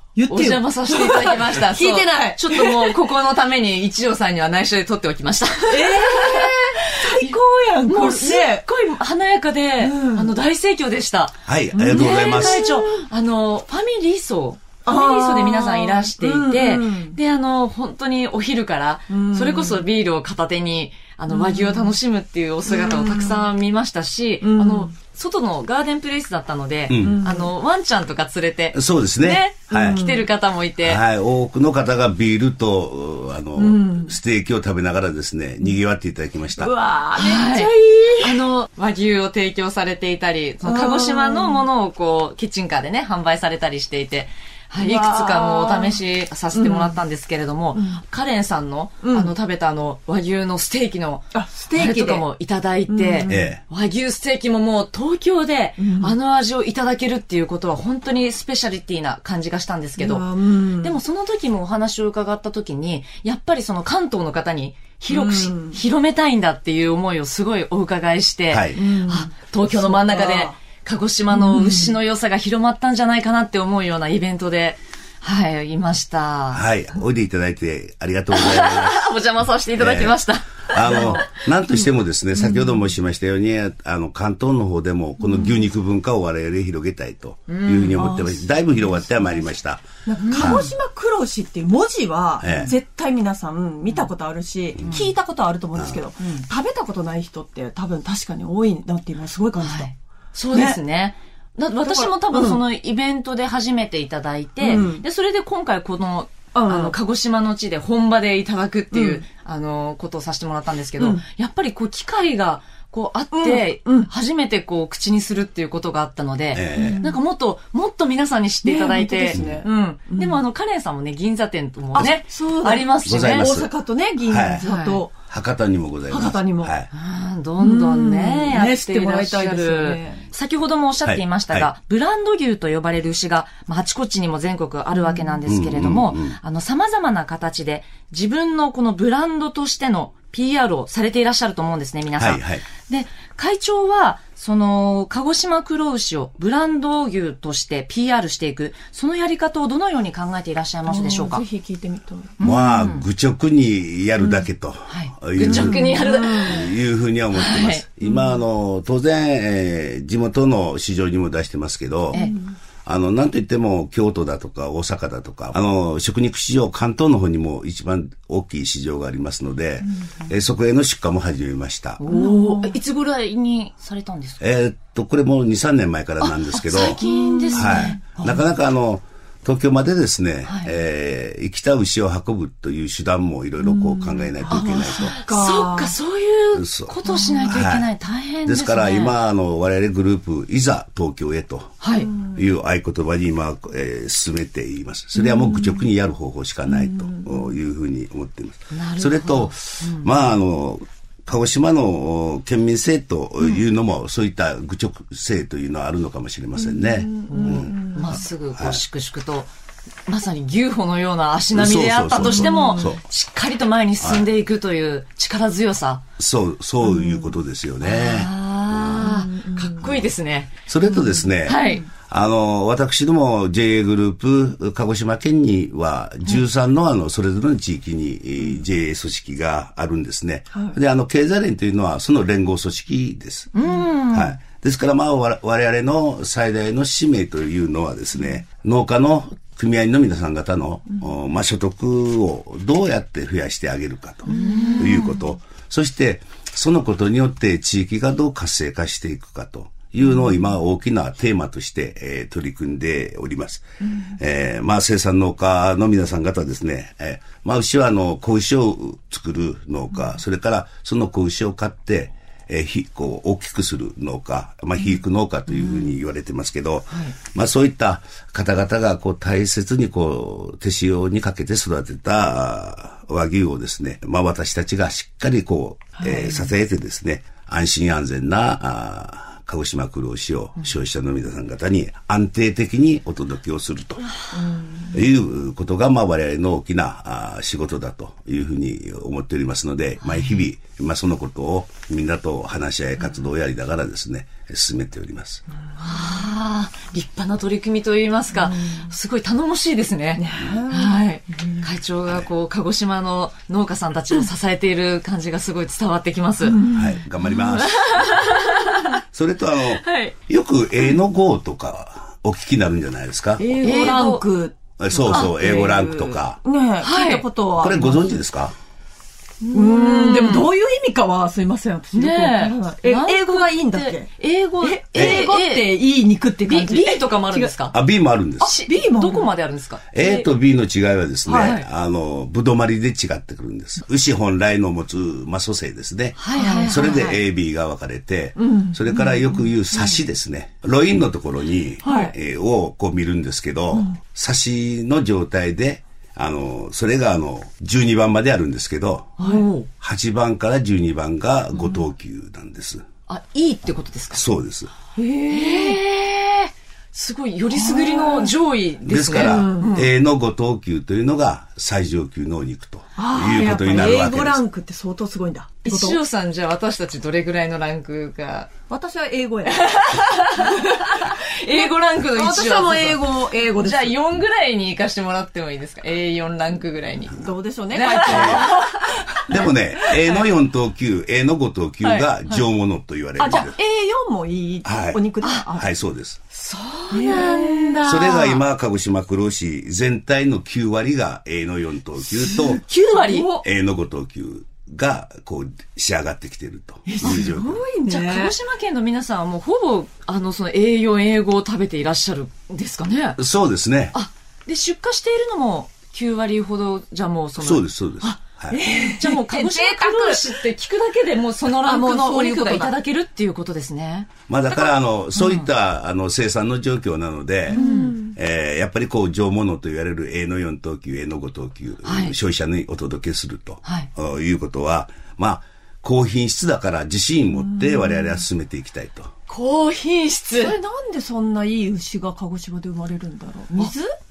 言ってよお邪魔させていただきました。聞いてないちょっともう、ここのために一条さんには内緒で撮っておきました。最高やん、もうすっね。ごい華やかで、あの、大盛況でした。はい、ありがとうございます。ね会長、あの、ファミリー層。ファミリー層で皆さんいらしていて、うんうんで、あの、本当にお昼から、それこそビールを片手に、あの、和牛を楽しむっていうお姿をたくさん見ましたし、んあの、外のガーデンプレイスだったので、んあの、ワンちゃんとか連れて、そうですね。ね、はい。来てる方もいて、はい、多くの方がビールと、あの、ステーキを食べながらですね、賑わっていただきました。うわめっちゃいい。あの、和牛を提供されていたり、その鹿児島のものをこう、キッチンカーでね、販売されたりしていて、はい、いくつかもお試しさせてもらったんですけれども、カレンさんの、あの、食べたあの、和牛のステーキの、あステーキとかもいただいて、ええ。和牛ステーキももう東京で、あの味をいただけるっていうことは本当にスペシャリティな感じがしたんですけど、でもその時もお話を伺った時に、やっぱりその関東の方に広くし、うん。広めたいんだっていう思いをすごいお伺いして、はい。あ東京の真ん中で鹿児島の牛の良さが広まったんじゃないかなって思うようなイベントで、はい、いました。はい。おいでいただいてありがとうございます。お邪魔させていただきました。あの、なんとしてもですね、先ほど申しましたように、あの、関東の方でも、この牛肉文化を我々広げたいというふうに思ってます。だいぶ広がってはまいりました。鹿児島黒牛っていう文字はええ絶対皆さん見たことあるし、聞いたことあると思うんですけど、食べたことない人って多分確かに多いなっていうのはすごい感じた。はいそうですね。だ私も多分そのイベントで初めていただいて、うん。で、それで今回この、うん。あの、鹿児島の地で本場でいただくっていう、うん。あの、ことをさせてもらったんですけど、うん。やっぱりこう、機会が、こう、あって、うん。うん。初めてこう、口にするっていうことがあったので、ええ。なんかもっと、もっと皆さんに知っていただいね。て、うん。でもあの、カレンさんもね、銀座店ともね、あそうだ。ありますしね。ございま。す。大阪とね、銀座と、博多にもございます。博多にもはい。うんどんどんね、うんやっていらっしゃね知ってもらいたいですね。先ほどもおっしゃっていましたが、はいはブランド牛と呼ばれる牛が、まあ、あちこちにも全国あるわけなんですけれども、あの、様々な形で自分のこのブランドとしての PR をされていらっしゃると思うんですね、皆さん。はいはいで、会長は、その、鹿児島黒牛をブランド牛として PR していく、そのやり方をどのように考えていらっしゃいますでしょうか？ぜひ聞いてみたい。まあ、愚直にやるだけと。はい。いう愚直にやるだ いうふうには思ってます。今、あの、当然、えー地元の市場にも出してますけど、えあの、なんといっても、京都だとか大阪だとか、あの、食肉市場、関東の方にも一番大きい市場がありますので、えーそこへの出荷も始めました。おーいつぐらいにされたんですか？えーっと、これも2、3年前からなんですけど、最近ですね。はい。なかなかあの、東京までですね、はいえー生きた牛を運ぶという手段もいろいろこう考えないといけないと。そっか、そういうことをしないといけない。はい大変でですすね。から、今、あの、我々グループ、いざ東京へとはい。いう合言葉に今、えー進めています。それはもう愚直にやる方法しかないというふうに思っています。それと、まあ、あの、鹿児島のお県民性というのも、そういった愚直性というのはあるのかもしれませんね。まっすぐ、こう、粛々と、まさに牛歩のような足並みであったとしてもしっかりと前に進んでいくという力強さ。そう、そういうことですよね。ああ、かっこいいですね。それとですね、はいあの、私ども JA グループ、鹿児島県には13のあの、それぞれの地域にえー JA 組織があるんですね。で、あの、経済連というのはその連合組織です。はい。ですから、まあ、わ我々の最大の使命というのはですね、農家の組合の皆さん方の、おまあ、所得をどうやって増やしてあげるかということ。そして、そのことによって地域がどう活性化していくかと。いうのを今大きなテーマとして、えー取り組んでおります。えーまあ生産農家の皆さん方ですね、えーまあ牛はあの子牛を作る農家、それからその子牛を買って、えーひこう大きくする農家、まあ肥育農家というふうに言われてますけど、まあそういった方々がこう大切にこう手塩にかけて育てたあ和牛をですね、まあ私たちがしっかりこう、えー支えてですね、安心安全な、あー鹿児島黒牛を消費者の皆さん方に安定的にお届けをすると。いうことが、まあ我々の大きな仕事だというふうに思っておりますので、まあ日々、まあそのことをみんなと話し合い活動をやりながらですね、進めております。ああ、立派な取り組みといいますか、すごい頼もしいですね。はい。会長がこう、鹿児島の農家さんたちを支えている感じがすごい伝わってきます。はい、頑張ります。それとあの、はいよく A の号とかお聞きになるんじゃないですか？英語ランク。そうそう、英語ランクとか。ねえ、聞いたことは。これご存知ですか？うん、でもどういう意味かはすいません。私よくわからないえ英語がいいんだっけ？英語、え英語っていい肉って感じ？B とかもあるんですか？あ、B もあるんです。し B もどこまであるんですか？A と B の違いはですね、はいあの、ぶどまりで違ってくるんです。牛本来の持つ、まあ、組成ですね。はいはいはいはいそれで A、B が分かれて、それからよく言う差しですね。ロインのところに、をこう見るんですけど、差しの状態で、あの、それがあの、12番まであるんですけど、8番から12番が5等級なんです。あ、いいってことですか？そうです。へえ。すごい、よりすぐりの上位ですね。ですから、A の5等級というのが最上級のお肉ということになるわけです英語ラ。ンクって相当すごいんだ。ってこと塩さん、じゃあ私たちどれぐらいのランクが、私は英語や。英語ランクの一私はもう英語、英語です。じゃあ4ぐらいに行かしてもらってもいいですか ?A4 ランクぐらいに。どうでしょうね、会長。でもね、A の4等級、A の5等級が上物と言われるあ、んです。じゃあ A4 もいいはいお肉ですか？はい、そうです。なんだそれが今、鹿児島黒牛全体の9割が A の4等級と9割 A の5等級が、こう、仕上がってきているという状況。じゃあ、鹿児島県の皆さんはもうほぼ、あの、その A4、英語を食べていらっしゃるんですかねそうですね。あ、で、出荷しているのも9割ほど、じゃあもうその、そうです、そうです。はい。じゃあもう鹿児島黒牛って聞くだけでもうそのランクのお肉がいただけるっていうことですね。まあだから、あの、そういった、あの、生産の状況なので、えーやっぱりこう、上物と言われる A の4等級、A の5等級、はい。消費者にお届けすると、はい。い、うことは、まあ、高品質だから自信持って我々は進めていきたいと。高品質。それなんでそんないい牛が鹿児島で生まれるんだろう？水？